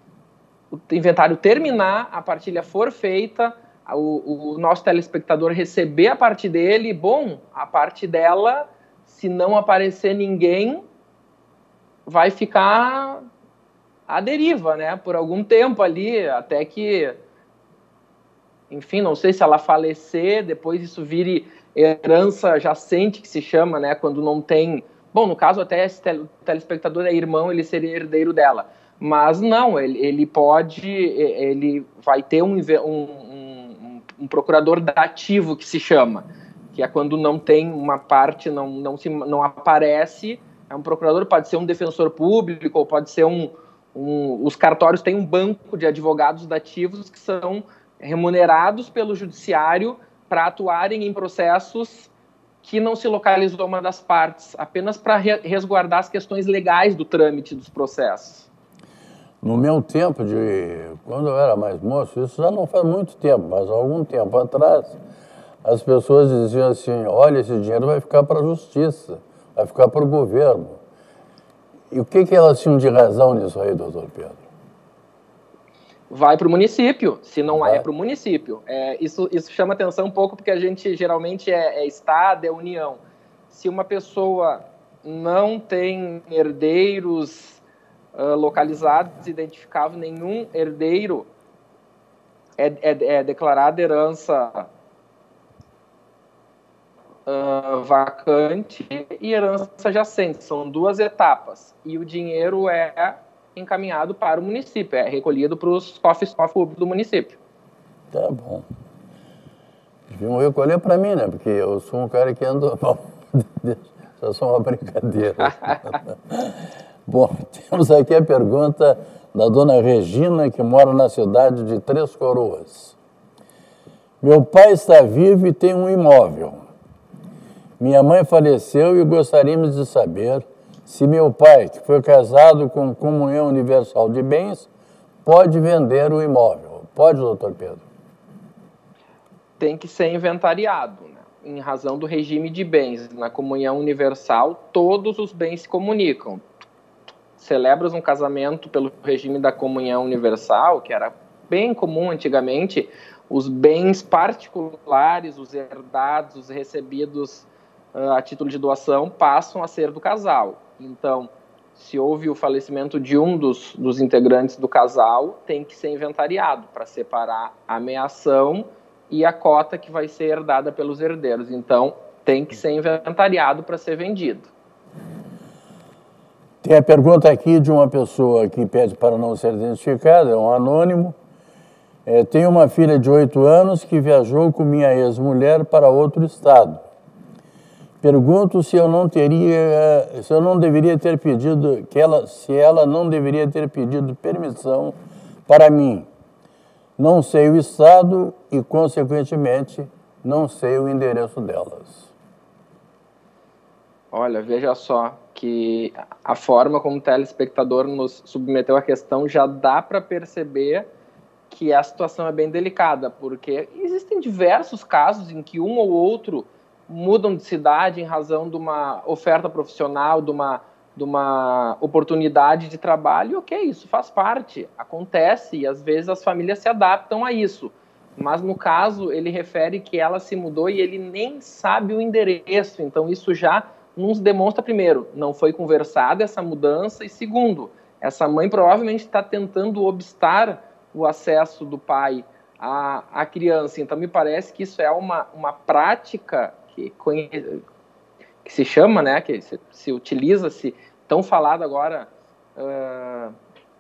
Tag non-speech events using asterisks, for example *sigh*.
o inventário terminar, a partilha for feita, o, o, nosso telespectador receber a parte dele, bom, a parte dela, se não aparecer ninguém, vai ficar à deriva, né? Por algum tempo ali, até que, enfim, não sei se ela falecer, depois isso vire herança jacente, que se chama, né, quando não tem... Bom, no caso, até esse telespectador é irmão, ele seria herdeiro dela. Mas não, ele, ele pode, ele vai ter um, um, um, procurador dativo, que se chama, que é quando não tem uma parte, não, não, se, não aparece, é um procurador, pode ser um defensor público, ou pode ser um, um, os cartórios têm um banco de advogados dativos que são remunerados pelo judiciário para atuarem em processos que não se localizou uma das partes, apenas para resguardar as questões legais do trâmite dos processos. No meu tempo, de quando eu era mais moço, isso já não faz muito tempo, mas algum tempo atrás, as pessoas diziam assim: olha, esse dinheiro vai ficar para a justiça, vai ficar para o governo. E o que, que elas tinham de razão nisso aí, doutor Pedro? Vai para o município, se não é para o município. É, isso, isso chama atenção um pouco porque a gente geralmente é, é Estado, é União. Se uma pessoa não tem herdeiros uh, localizados, identificável nenhum herdeiro, é, é, é declarada herança uh, vacante e herança jacente. São duas etapas. E o dinheiro é encaminhado para o município, é recolhido para os cofres públicos do município. Tá bom. Deviam recolher para mim, né? Porque eu sou um cara que anda. *laughs* Bom, só uma brincadeira. *laughs* bom, temos aqui a pergunta da dona Regina, que mora na cidade de Três Coroas. Meu pai está vivo e tem um imóvel. Minha mãe faleceu e gostaríamos de saber se meu pai, que foi casado com comunhão universal de bens, pode vender o imóvel. Pode, doutor Pedro? Tem que ser inventariado. Né? Em razão do regime de bens, na comunhão universal, todos os bens se comunicam. Celebras um casamento pelo regime da comunhão universal, que era bem comum antigamente, os bens particulares, os herdados, os recebidos a título de doação, passam a ser do casal. Então, se houve o falecimento de um dos, dos integrantes do casal, tem que ser inventariado para separar a meação e a cota que vai ser herdada pelos herdeiros. Então, tem que ser inventariado para ser vendido. Tem a pergunta aqui de uma pessoa que pede para não ser identificada, é um anônimo. É, tenho uma filha de oito anos que viajou com minha ex-mulher para outro estado. Pergunto se eu não teria, se eu não deveria ter pedido, que ela, se ela não deveria ter pedido permissão para mim. Não sei o estado e, consequentemente, não sei o endereço delas. Olha, veja só que a forma como o telespectador nos submeteu a questão já dá para perceber que a situação é bem delicada, porque existem diversos casos em que um ou outro mudam de cidade em razão de uma oferta profissional, de uma, de uma oportunidade de trabalho, ok, isso faz parte, acontece, e às vezes as famílias se adaptam a isso. Mas no caso, ele refere que ela se mudou e ele nem sabe o endereço, então isso já nos demonstra, primeiro, não foi conversada essa mudança, e segundo, essa mãe provavelmente está tentando obstar o acesso do pai à, à criança. Então, me parece que isso é uma, uma prática que, que se chama, né, que se, se utiliza-se, tão falado agora uh,